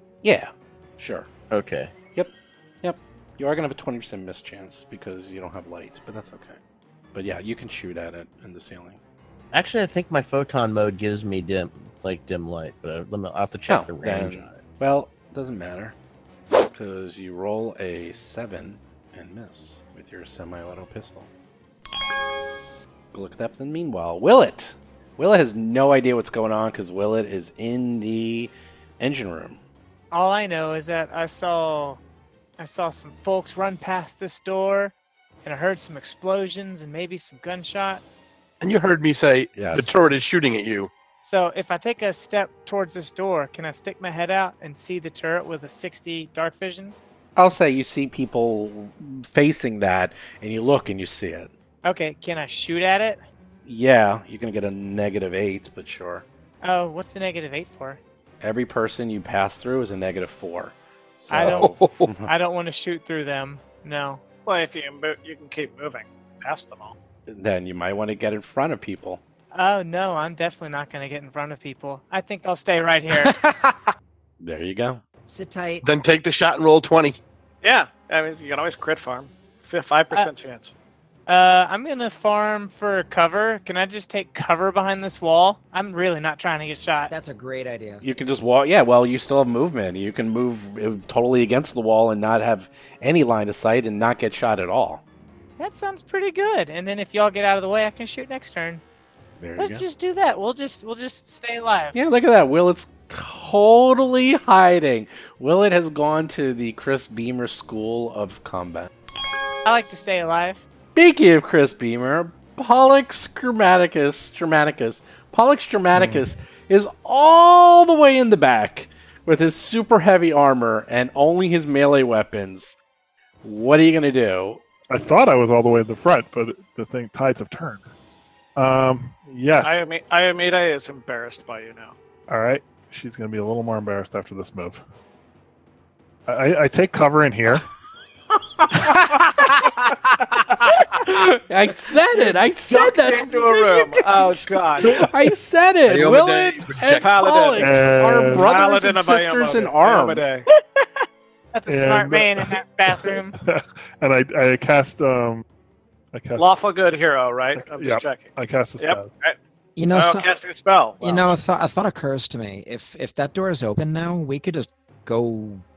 Yeah, sure. Okay. You are going to have a 20% miss chance because you don't have light, but that's okay. But yeah, you can shoot at it in the ceiling. Actually, I think my photon mode gives me dim, like dim light, but I, let me. I'll have to check Oh, the range then- on it. Well, doesn't matter because you roll a seven and miss with your semi-auto pistol. Look it up. Then, meanwhile, Willet, Willet has no idea what's going on because Willet is in the engine room. All I know is that I saw, I saw some folks run past this door, and I heard some explosions and maybe some gunshot. And you heard me say Yes. the turret is shooting at you. So if I take a step towards this door, can I stick my head out and see the turret with a 60 dark vision? I'll say you see people facing that, and you look and you see it. Okay, can I shoot at it? Yeah, you're gonna get a negative eight, but sure. Oh, what's the negative eight for? Every person you pass through is a negative four. So I don't- I don't want to shoot through them. No. Well, if you can, mo- you can keep moving past them all. then you might want to get in front of people. Oh no, I'm definitely not going to get in front of people. I think I'll stay right here. There you go. Sit tight. Then take the shot and roll 20. Yeah, I mean, you can always crit farm. Fi- 5% chance. uh, I'm going to farm for cover. Can I just take cover behind this wall? I'm really not trying to get shot. That's a great idea. You can just walk. Yeah, well, you still have movement. You can move uh, totally against the wall and not have any line of sight and not get shot at all. That sounds pretty good. And then if y'all get out of the way, I can shoot next turn. There Let's just do that. We'll just we'll just stay alive. yeah, look at that. Willet's totally hiding. Willet has gone to the Chris Beamer School of Combat. I like to stay alive. Speaking of Chris Beamer, Pollux Dramaticus, Dramaticus, Pollux Dramaticus is all the way in the back with his super heavy armor and only his melee weapons. What are you going to do? I thought I was all the way in the front, but the thing tides have turned. Um, yes. Iami- Iamida is embarrassed by you now. All right. She's going to be a little more embarrassed after this move. I, I- I take cover in here. I said it. I said that. Ducked into a room. Oh, God. I said it. Iomade Willet and rejected. Pollux are Uh, brothers Paladin and of Iamide. sisters in arms. Iamide. That's a Yeah, smart but- man in that bathroom. and I, I cast. Um, I cast. Lawful good hero, right? I'm just Yep. checking. I cast a Yep. spell. You know, oh, so- casting a spell. you Wow. know, a, thought a thought occurs to me. If if that door is open now, we could just go